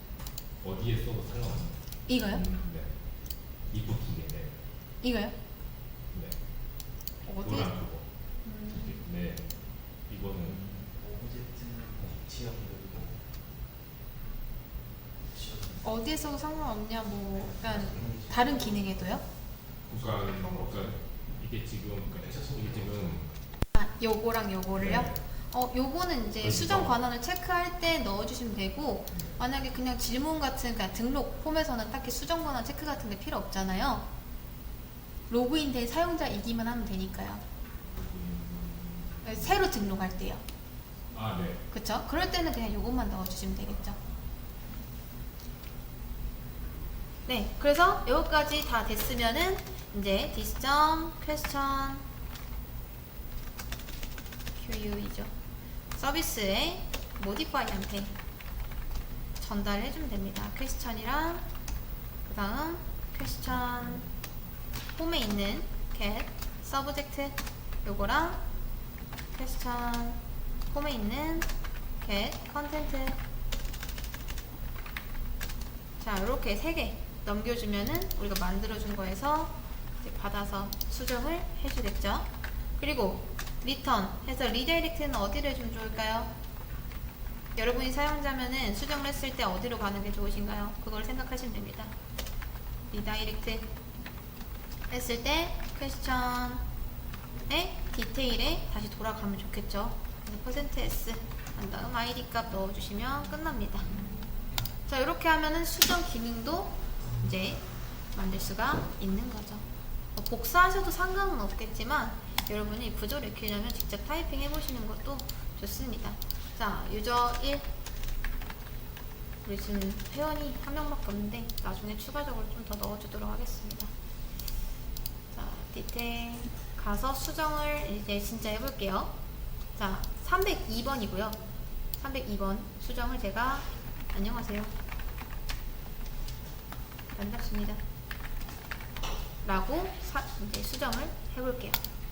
어디에 써도 상관없어. 이거요? 네. 이두 개. 네. 이거요? 네. 어디? 노란 그거. 음, 네. 이거는 오브젝트는 지역들이고 지역 어디에서도 상관없냐 뭐 약간 다른 기능에도요? 그러니까, 그러니까 이게 지금 그러니까 이게 지금 아, 요거랑 요거를요? 네. 어, 요거는 이제 그러니까. 수정 관원을 체크할 때 넣어주시면 되고 만약에 그냥 질문 같은 그냥 등록 폼에서는 딱히 수정 관원 체크 같은 게 필요 없잖아요. 로그인된 사용자이기만 하면 되니까요. 새로 등록할 때요. 아 네. 그쵸? 그럴 때는 그냥 요것만 넣어주시면 되겠죠. 네, 그래서 여기까지 다 됐으면은 이제 디스점 퀘스천 QU이죠. 서비스에 모디파이한테 전달 해 주면 됩니다. 퀘스천이랑 그 다음 퀘스천 홈에 있는 get 서브젝트 요거랑 퀘스천 홈에 있는 get 컨텐트 자 이렇게 세 개 넘겨주면은 우리가 만들어준 거에서 이제 받아서 수정을 해주겠죠 그리고 리턴. 해서 리다이렉트는 어디를 해주면 좋을까요? 여러분이 사용자면은 수정을 했을 때 어디로 가는 게 좋으신가요? 그걸 생각하시면 됩니다. 리다이렉트. 했을 때 퀘스천의 디테일에 다시 돌아가면 좋겠죠. 퍼센트 %s 한 다음 id 값 넣어주시면 끝납니다. 자 이렇게 하면은 수정 기능도 이제 만들 수가 있는 거죠. 뭐 복사하셔도 상관은 없겠지만 여러분이 구조를 익히려면 직접 타이핑 해보시는 것도 좋습니다. 자 유저 1 우리 지금 회원이 한 명밖에 없는데 나중에 추가적으로 좀 더 넣어주도록 하겠습니다. 자 디테일. 가서 수정을 이제 진짜 해볼게요. 자 302번이고요. 302번 수정을 제가 안녕하세요. 반갑습니다. 라고 사- 이제 수정을 해볼게요